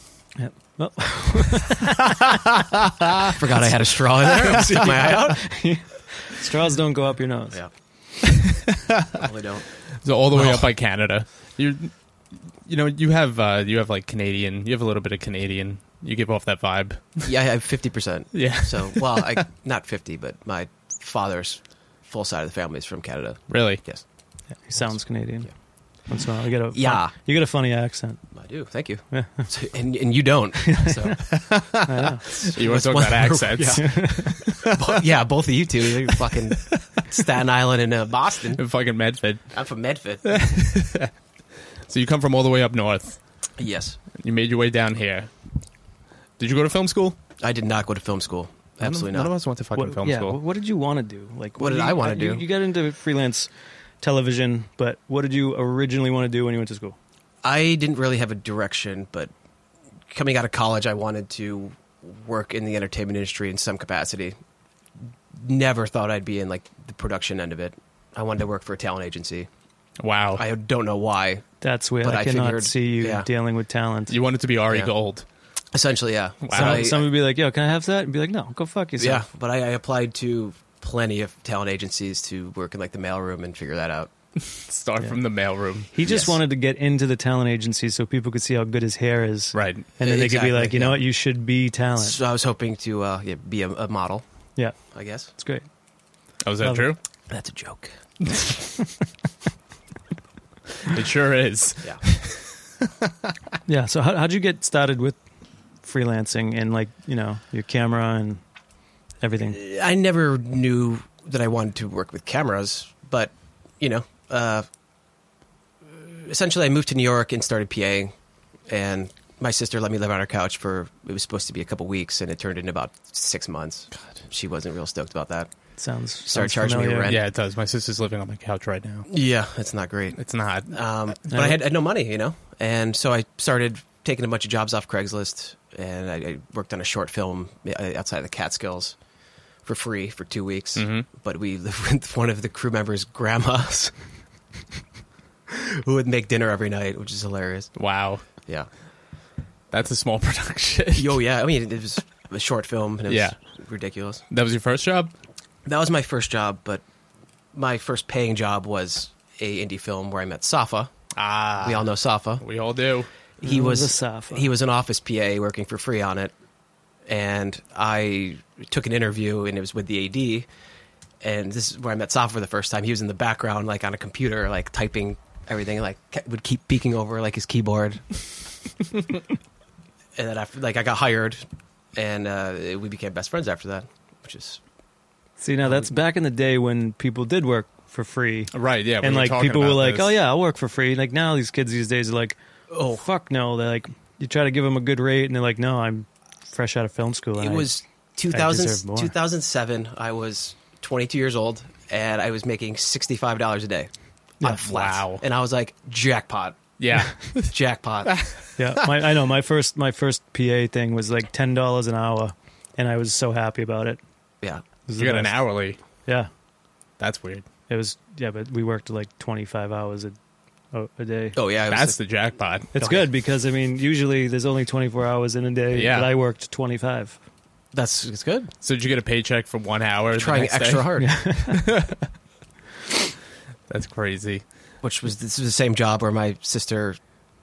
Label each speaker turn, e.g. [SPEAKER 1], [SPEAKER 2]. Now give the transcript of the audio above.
[SPEAKER 1] Yep. Well,
[SPEAKER 2] I forgot I had a straw in there. Stick my eye out.
[SPEAKER 1] straws don't go up your nose.
[SPEAKER 2] Yeah. Probably don't.
[SPEAKER 3] So all the way up by Canada. You you know, you have uh you have like Canadian, you have a little bit of Canadian. You give off that vibe.
[SPEAKER 2] Yeah, I have fifty percent.
[SPEAKER 3] Yeah.
[SPEAKER 2] So, well, I not fifty, but my father's full side of the family is from Canada.
[SPEAKER 3] Really?
[SPEAKER 2] Yes,
[SPEAKER 1] He sounds Canadian.
[SPEAKER 2] Yeah.
[SPEAKER 1] Once in a while, you get a fun-
[SPEAKER 2] Yeah.
[SPEAKER 1] you get a funny accent.
[SPEAKER 2] I do. Thank you.
[SPEAKER 1] Yeah.
[SPEAKER 2] So, and and you don't. So,
[SPEAKER 1] I know.
[SPEAKER 3] You want to talk about accents.
[SPEAKER 2] bo- yeah, both of you two, you're fucking Staten Island and uh, Boston.
[SPEAKER 3] In fucking Medford.
[SPEAKER 2] I'm from Medford.
[SPEAKER 3] So you come from all the way up north.
[SPEAKER 2] yes,
[SPEAKER 3] You made your way down here. Did you go to film school?
[SPEAKER 2] I did not go to film school. Absolutely
[SPEAKER 3] None of
[SPEAKER 2] not.
[SPEAKER 3] us went to fucking
[SPEAKER 1] What,
[SPEAKER 3] film
[SPEAKER 1] yeah,
[SPEAKER 3] school.
[SPEAKER 1] What did you want to do? Like,
[SPEAKER 2] What did
[SPEAKER 1] you- uh,
[SPEAKER 2] I wanna
[SPEAKER 1] you-
[SPEAKER 2] do?
[SPEAKER 1] You got into freelance television, but what did you originally want to do when you went to school?
[SPEAKER 2] I didn't really have a direction, but coming out of college, I wanted to work in the entertainment industry in some capacity. Never thought I'd be in like the production end of it. I wanted to work for a talent agency.
[SPEAKER 3] Wow.
[SPEAKER 2] I don't know why.
[SPEAKER 1] That's weird.
[SPEAKER 2] But
[SPEAKER 1] I,
[SPEAKER 2] I
[SPEAKER 1] cannot
[SPEAKER 2] figured-
[SPEAKER 1] see you
[SPEAKER 2] yeah.
[SPEAKER 1] dealing with talent.
[SPEAKER 3] you wanted to be Ari
[SPEAKER 2] Yeah.
[SPEAKER 3] Gold.
[SPEAKER 2] Essentially, yeah.
[SPEAKER 3] Wow.
[SPEAKER 1] some,
[SPEAKER 2] I-
[SPEAKER 1] some would be like, "Yo, can I have that?" And be like, "No, go fuck
[SPEAKER 2] yeah,
[SPEAKER 1] yourself."
[SPEAKER 2] but I, I applied to plenty of talent agencies to work in like the mailroom and figure that out.
[SPEAKER 3] Start
[SPEAKER 1] Yeah.
[SPEAKER 3] from the mailroom.
[SPEAKER 1] He just
[SPEAKER 2] Yes.
[SPEAKER 1] wanted to get into the talent agency so people could see how good his hair is,
[SPEAKER 3] Right.
[SPEAKER 1] and then they could be
[SPEAKER 2] Exactly,
[SPEAKER 1] like, "You know
[SPEAKER 2] yeah.
[SPEAKER 1] what? You should be talent."
[SPEAKER 2] So I was hoping to uh, yeah, be a, a model,
[SPEAKER 1] yeah,
[SPEAKER 2] I guess.
[SPEAKER 1] it's great.
[SPEAKER 3] Oh, is that
[SPEAKER 1] Love
[SPEAKER 3] true?
[SPEAKER 2] That's a joke.
[SPEAKER 3] It sure is.
[SPEAKER 2] Yeah.
[SPEAKER 1] Yeah. So how, how'd you get started with freelancing and like you know your camera and everything?
[SPEAKER 2] I never knew that I wanted to work with cameras, but you know, uh, essentially, I moved to New York and started PAing, and my sister let me live on her couch for it was supposed to be a couple weeks, and it turned into about six months. She wasn't real stoked about that.
[SPEAKER 1] Sounds
[SPEAKER 2] Start
[SPEAKER 1] sounds
[SPEAKER 2] charging me
[SPEAKER 1] familiar.
[SPEAKER 2] rent.
[SPEAKER 3] Yeah, it does. My sister's living on my couch right now.
[SPEAKER 2] Yeah, that's not great.
[SPEAKER 3] It's not.
[SPEAKER 2] Um, but
[SPEAKER 1] I-
[SPEAKER 2] I had, had no money, you know, and so I started taking a bunch of jobs off Craigslist, and I, I worked on a short film uh, outside of the Catskills for free for two weeks.
[SPEAKER 3] Mhm.
[SPEAKER 2] But we lived with one of the crew members' grandmas, who would make dinner every night, which is hilarious.
[SPEAKER 3] Wow.
[SPEAKER 2] Yeah.
[SPEAKER 3] That's a small production.
[SPEAKER 2] Yo, yeah. I mean, it was a short film, and it was
[SPEAKER 3] Yeah.
[SPEAKER 2] ridiculous.
[SPEAKER 3] That was your first job?
[SPEAKER 2] That was my first job, but my first paying job was a indie film where I met Safa.
[SPEAKER 3] Ah.
[SPEAKER 2] We all know Safa.
[SPEAKER 3] We all do.
[SPEAKER 2] he
[SPEAKER 1] It was
[SPEAKER 2] was
[SPEAKER 1] a Safa.
[SPEAKER 2] he was an office PA working for free on it, and I took an interview and it was with the AD, and this is where I met Safa for the first time. He was in the background, like on a computer, like typing everything, like ke- would keep peeking over like his keyboard, and then after, like I got hired, and uh, we became best friends after that, which is
[SPEAKER 1] See, now that's back in the day when people did work for free.
[SPEAKER 3] Right, yeah. we
[SPEAKER 1] and
[SPEAKER 3] were
[SPEAKER 1] like
[SPEAKER 3] talking
[SPEAKER 1] people were
[SPEAKER 3] about
[SPEAKER 1] like,
[SPEAKER 3] this.
[SPEAKER 1] "Oh yeah, I'll work for free." Like now, these kids these days are like, "Oh fuck no!" They're like, you try to give them a good rate, and they're like, "No, I'm fresh out of film school." and
[SPEAKER 2] it
[SPEAKER 1] I-
[SPEAKER 2] was
[SPEAKER 1] deserve
[SPEAKER 2] 2000,
[SPEAKER 1] more.
[SPEAKER 2] 2007 I was 22 years old and I was making $65 a day on flat.
[SPEAKER 3] Wow.
[SPEAKER 2] And I was like jackpot.
[SPEAKER 3] Yeah.
[SPEAKER 2] Jackpot.
[SPEAKER 1] yeah. My, I know my first my first PA thing was like ten dollars an hour, and I was so happy about it.
[SPEAKER 2] yeah.
[SPEAKER 1] It was
[SPEAKER 3] you
[SPEAKER 1] the
[SPEAKER 3] got an
[SPEAKER 1] best.
[SPEAKER 3] hourly.
[SPEAKER 1] Yeah,
[SPEAKER 3] That's weird.
[SPEAKER 1] it was. Yeah, but we worked like twenty five hours a, a, a day.
[SPEAKER 2] Oh yeah, it was
[SPEAKER 3] That's
[SPEAKER 2] the-
[SPEAKER 3] the jackpot.
[SPEAKER 1] It's good because I mean, usually there's only twenty four hours in a day,
[SPEAKER 3] Yeah.
[SPEAKER 1] but I worked twenty five.
[SPEAKER 2] that's it's good.
[SPEAKER 3] So did you get a paycheck for one hour? the
[SPEAKER 2] Trying
[SPEAKER 3] next
[SPEAKER 2] extra
[SPEAKER 3] day?
[SPEAKER 2] hard,
[SPEAKER 3] That's crazy.
[SPEAKER 2] which was this was the same job where my sister